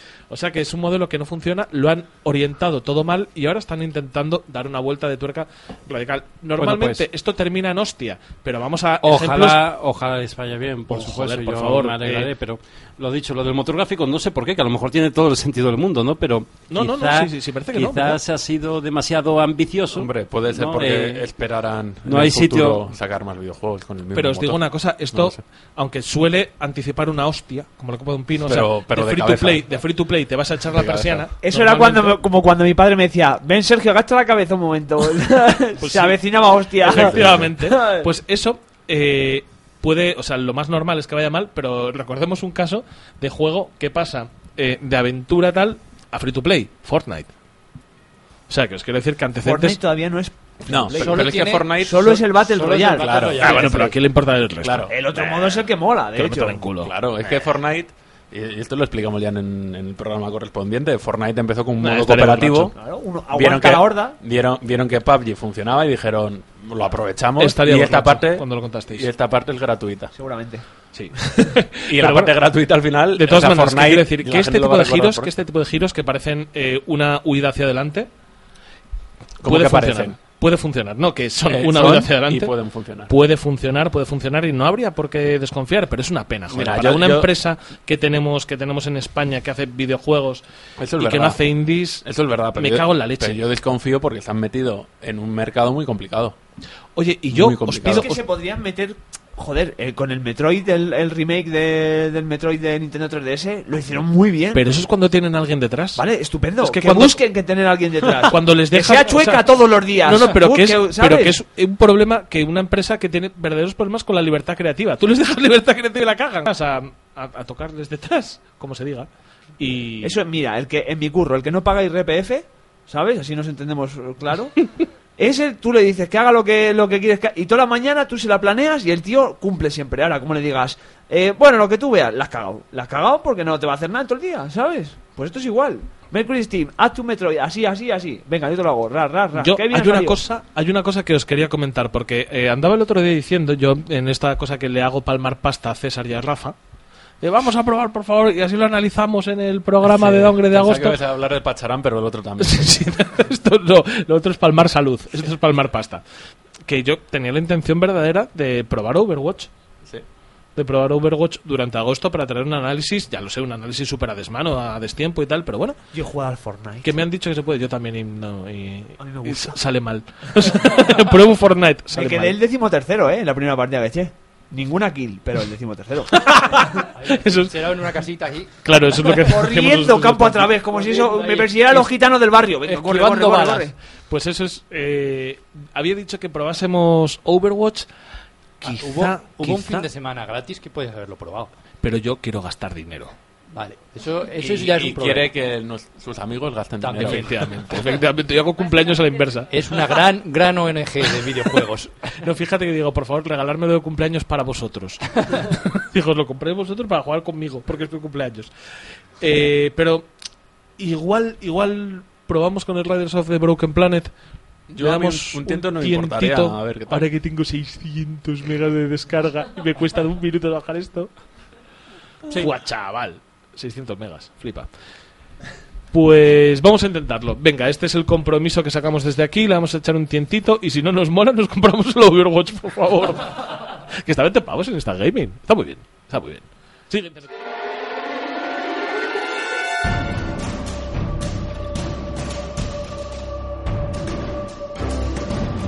O sea que es un modelo que no funciona, lo han orientado todo mal y ahora están intentando dar una vuelta de tuerca radical. Normalmente pues. esto termina en hostia, pero vamos a ejemplos Ojalá, ojalá les vaya bien, por Oh, supuesto. joder, por yo favor, me alegraré, eh. pero lo dicho, lo del motor gráfico, no sé por qué, que a lo mejor tiene todo el sentido del mundo, ¿no? Pero. No, no, no, quizá- sí, sí, sí, parece que no, ¿verdad? Quizás ha sido demasiado ambicioso. Hombre, puede ser ¿no? porque Eh, esperarán en no el hay sitio- futuro sacar más videojuegos con el mismo Pero os motor. digo una cosa, esto, No lo sé. aunque suele anticipar una hostia, como la copa de un pino, o Pero- sea, pero de, de free to cabeza. play, de free to play te vas a echar la cabeza. persiana. Eso era cuando, me- normalmente. como cuando mi padre me decía: Ven, Sergio, agacha la cabeza un momento. Se Pues sí. avecinaba, hostia. Efectivamente. Pues eso eh, puede, o sea, lo más normal es que vaya mal, pero recordemos un caso de juego que pasa eh, de aventura tal a free to play, Fortnite. O sea, que os quiero decir que Fortnite antecedentes... todavía no es. No, pero, Solo pero es que tiene- Fortnite... Solo es el Battle Royale. Claro, Ah, bueno, pero aquí le importa el resto. Claro. El otro modo es el que mola, Eh, Que de lo hecho. metan en culo. Claro, es que Fortnite, y y esto lo explicamos ya en, en el programa correspondiente, Fortnite empezó con un Nah, modo estaré cooperativo. borracho. Claro, uno aguanta que, la horda. Vieron, vieron que PUBG funcionaba y dijeron, lo aprovechamos. Estaría y esta borracho parte cuando lo contasteis. Y esta parte es gratuita. Seguramente. Sí. y la Pero parte bueno, gratuita al final. De todas o sea, maneras, ¿qué Fortnite, quiero decir la que este gente lo va tipo a de recordar giros, por que este tipo de giros que parecen eh, una huida hacia adelante, ¿Cómo puede que funcionar. parecen? Puede funcionar, no, que son Eh, una son huida hacia adelante. y pueden funcionar. Puede funcionar, puede funcionar y no habría por qué desconfiar, pero es una pena, joder. Mira, Para yo- una yo- empresa que tenemos que tenemos en España que hace videojuegos Eso es y verdad. que no hace indies, Eso es verdad. pero me yo- cago en la leche. Pero yo desconfío porque se han metido en un mercado muy complicado. Oye, y yo Muy os complicado. pido, Es que os se podrían meter. Joder, eh, con el Metroid, el, el remake de- del Metroid de Nintendo 3DS, lo hicieron muy bien. Pero eso es cuando tienen a alguien detrás. Vale, estupendo. Es que que cuando- busquen que tener a alguien detrás. Cuando les Que dejan- sea chueca o sea, todos los días. No, no, pero, Uh, que es, ¿sabes? pero que es un problema que una empresa que tiene verdaderos problemas con la libertad creativa. Tú les dejas libertad creativa y la cagan. Vas a, a, a tocarles detrás, como se diga. Y Eso, mira, el que en mi curro, el que no paga IRPF, ¿sabes? Así nos entendemos eh, claro. Ese tú le dices que haga lo que, lo que quieres que Y toda la mañana tú se la planeas y el tío cumple siempre. Ahora, como le digas, eh, bueno, lo que tú veas, la has cagado. La has cagado porque no te va a hacer nada en todo el día, ¿sabes? Pues esto es igual. Mercury Steam, haz tu Metroid, así, así, así. Venga, yo te lo hago, ra, ra, ra. Yo, Qué bien hay, has una salido. cosa, hay una cosa que os quería comentar, porque eh, andaba el otro día diciendo, yo en esta cosa que le hago palmar pasta a César y a Rafa, eh, vamos a probar, por favor, y así lo analizamos en el programa de Downgrade de Pensaba que agosto. ibas a hablar del Pacharán, pero el otro también. Sí, sí, esto no, lo otro es palmar salud, esto es palmar pasta. Que yo tenía la intención verdadera de probar Overwatch. Sí. De probar Overwatch durante agosto para traer un análisis, ya lo sé, un análisis súper a desmano, a destiempo y tal, pero bueno, Yo he jugado al Fortnite. que me han dicho que se puede, yo también y, no, y- A mí me y gusta. sa- sale mal. Pruebo Fortnite, Me sale quedé mal. el decimotercero, ¿eh? En la primera partida que eché. Ninguna kill, pero el decimotercero. Eso es- Será en una casita aquí. claro, eso es lo que hacemos Corriendo nosotros campo también. a través, como si eso Corriendo me ahí. persiguieran los gitanos del barrio. Venga, corre, corre, Esquivando corre, balas. corre. Pues eso es. eh, había dicho que probásemos Overwatch. Ah, Quizá, hubo hubo un quizá, fin de semana gratis que podías haberlo probado. pero yo quiero gastar dinero. Vale. Eso, eso y, ya es y un problema. quiere que nos- sus amigos gasten También. dinero. Efectivamente, efectivamente. Yo hago cumpleaños a la inversa. Es una gran, gran ONG de videojuegos. No, fíjate que digo, por favor, regalármelo de cumpleaños para vosotros. Dijo, os lo compréis vosotros para jugar conmigo, porque es mi cumpleaños. Eh, pero igual, igual probamos con el Riders of the Broken Planet. Yo Le a mí damos un tiento no me tientito. importaría, a ver qué tal. Ahora que tengo 600 megas de descarga y me cuesta un minuto bajar esto. Buah, chaval. 600 megas, flipa. Pues vamos a intentarlo. Venga, este es el compromiso que sacamos desde aquí. Le vamos a echar un tientito y si no nos mola, nos compramos el Overwatch, por favor. que está 20 pavos en esta gaming. Está muy bien, está muy bien. Siguiente.